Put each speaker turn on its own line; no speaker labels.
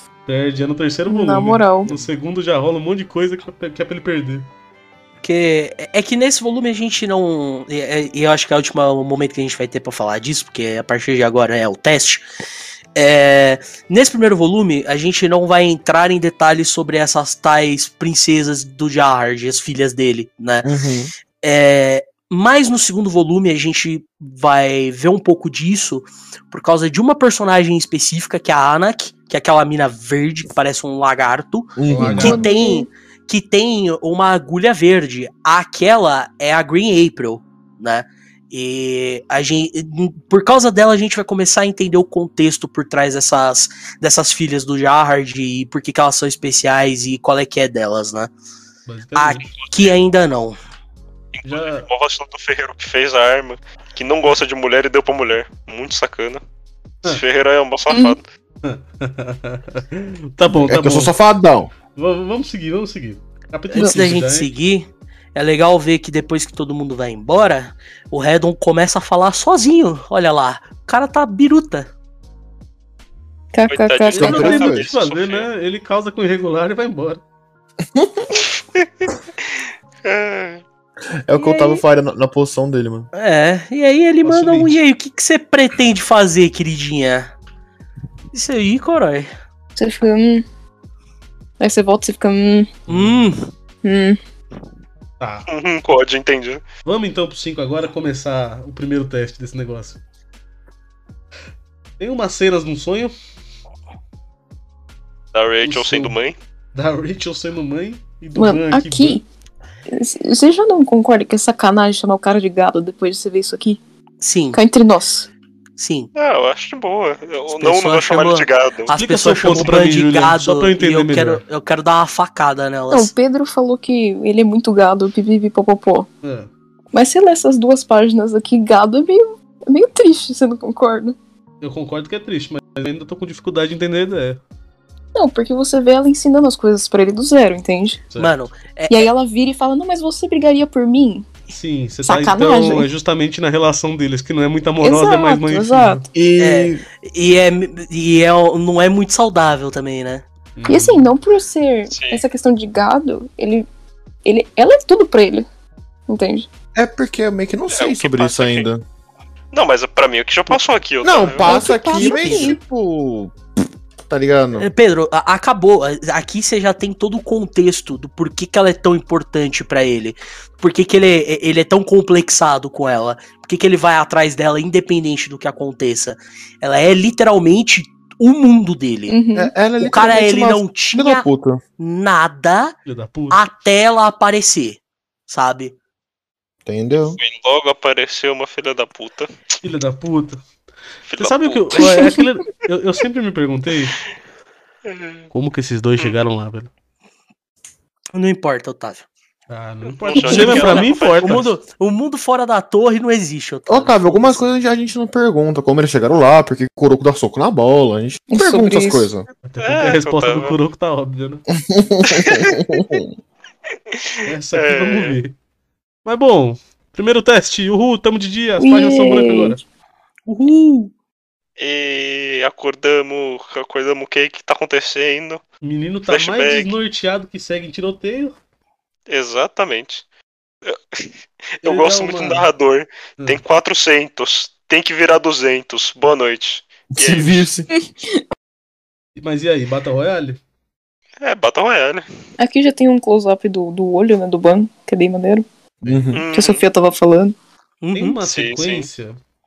Perde, é no terceiro volume.
Na moral.
No segundo já rola um monte de coisa que que é pra ele perder.
Porque é que nesse volume a gente não. E e- e eu acho que é o último momento que a gente vai ter pra falar disso, porque a partir de agora é o teste. É, nesse primeiro volume, a gente não vai entrar em detalhes sobre essas tais princesas do Jahard, as filhas dele, né? É, mas no segundo volume a gente vai ver um pouco disso por causa de uma personagem específica, que é a Anak, que é aquela mina verde que parece um lagarto que
Quando-
tem que tem uma agulha verde. Aquela é a Green April, né? E a gente, por causa dela a gente vai começar a entender o contexto por trás dessas, dessas filhas do Jarhard e por que, que elas são especiais e qual é que é delas, né?
Ah,
Basicamente.
Que ainda não.
Já,
O rosto do Ferreiro que fez a arma, que não gosta de mulher e deu pra mulher. Muito sacana. Esse
Ah.
Ferreiro é um bom
Uhum.
safado.
tá bom,
É
tá
que
bom.
eu sou safadão.
V- vamos seguir, vamos seguir. Capítulo
Antes da
cinco
gente
já, hein?
seguir, é legal ver que depois que todo mundo vai embora, o Redon começa a falar sozinho. Olha lá, o cara tá biruta.
Ele
São
não
três
tem
dois.
muito o
vezes,
que fazer,
Sofia.
né? Ele causa com irregular e vai embora.
É,
É o que
E
eu tava falando na, na posição dele, mano.
É, e aí ele
Nosso
manda um.
lead.
E aí, o que que você pretende fazer, queridinha? Isso aí, corói.
Você fica. Hum. Aí você volta e você fica. Hum.
Hum,
Hum.
Tá.
Uhum, pode, entendi.
Vamos então pro 5 agora começar o primeiro teste desse negócio. Tem umas cenas num sonho
Da Rachel
Isso.
sendo mãe.
da Rachel sendo mãe e do
Mano,
Dan
aqui. Você já não concorda que é sacanagem chamar o cara de gado depois de você ver isso aqui?
sim,
Cá entre nós.
sim.
Ah, eu acho de boa. Eu-
As
não, não
pessoas
vou chamar ele de gado.
As
Explica
pessoas
seu ponto
chamam o
pra
Bran
mim,
de
Juliano, só
gado
pra eu
e
entender
eu
melhor.
quero, eu quero dar uma facada
Não, o
nelas.
Pedro falou que ele é muito gado, pipipipopopó.
Ah,
Mas você lê essas duas páginas aqui, gado é meio, é meio triste, você não concorda?
eu concordo que é triste, mas ainda tô com dificuldade de entender a ideia.
Não, porque você vê ela ensinando as coisas pra ele do zero, entende?
Certo?
Mano, é,
E aí ela vira e fala: Não, mas você brigaria por mim?
Sim, você tá
Sacanagem.
então é justamente na relação deles, que não é muito amorosa, é mais mãe e filho.
exato.
E.
e, é, e é, não é muito saudável também, né?
Hum.
E assim, não por ser
Sim.
essa questão de gado, ele, ele. Ela é tudo pra ele. Entende?
É porque eu meio que não
o
sei
que
sobre
passa
isso
aqui.
ainda.
Não, mas pra mim o que já passou aqui. eu
Não,
tô-
passa
É o que
aqui,
passa
mas
aqui.
tipo. Tá ligado?
É, Pedro, a- acabou. A- Aqui você já tem todo o contexto do porquê que ela é tão importante pra ele. Por que que ele, é- ele é tão complexado com ela. Por que que ele vai atrás dela, independente do que aconteça. Ela é literalmente o mundo dele.
Uhum.
É, ela é
O cara,
literalmente
ele
uma
não
filha da
tinha
puta.
nada
Filho da puta.
Ah.
até ela aparecer, sabe?
Entendeu?
E Logo apareceu uma filha da puta.
Filha da puta.
Filha
Você sabe o que eu, é aquele- eu, eu sempre me perguntei como que esses dois chegaram lá, velho.
Não importa, Otávio.
Ah, não
importa.
Você, mas pra mim importa.
O mundo, é o mundo fora da torre não existe, Otávio.
Otávio, algumas coisas a gente não pergunta. Como eles chegaram lá, porque o Kuroko dá soco na bola. A gente não
Sobre
pergunta as
isso.
coisas.
Até porque
É,
a resposta
total.
do Kuroko tá óbvia, né? Essa aqui
É.
vamos ver. Mas bom, primeiro teste. Uhul, tamo de dia. As páginas são brancas agora.
Uhul.
E acordamos, acordamos o que que tá acontecendo.
O menino tá mais
Flashback.
desnorteado que segue em tiroteio.
Exatamente. Eu gosto muito do narrador.
Hum.
Tem 400. Tem que virar 200. Boa noite. E
Se
aí?
visse.
Mas e aí, Battle Royale?
É, Battle Royale.
Aqui já tem um close-up do, do olho, né? Do Ban, que é bem maneiro.
Uhum.
Hum,
Que a Sofia tava falando.
Tem
Uhum.
uma
Sim,
sequência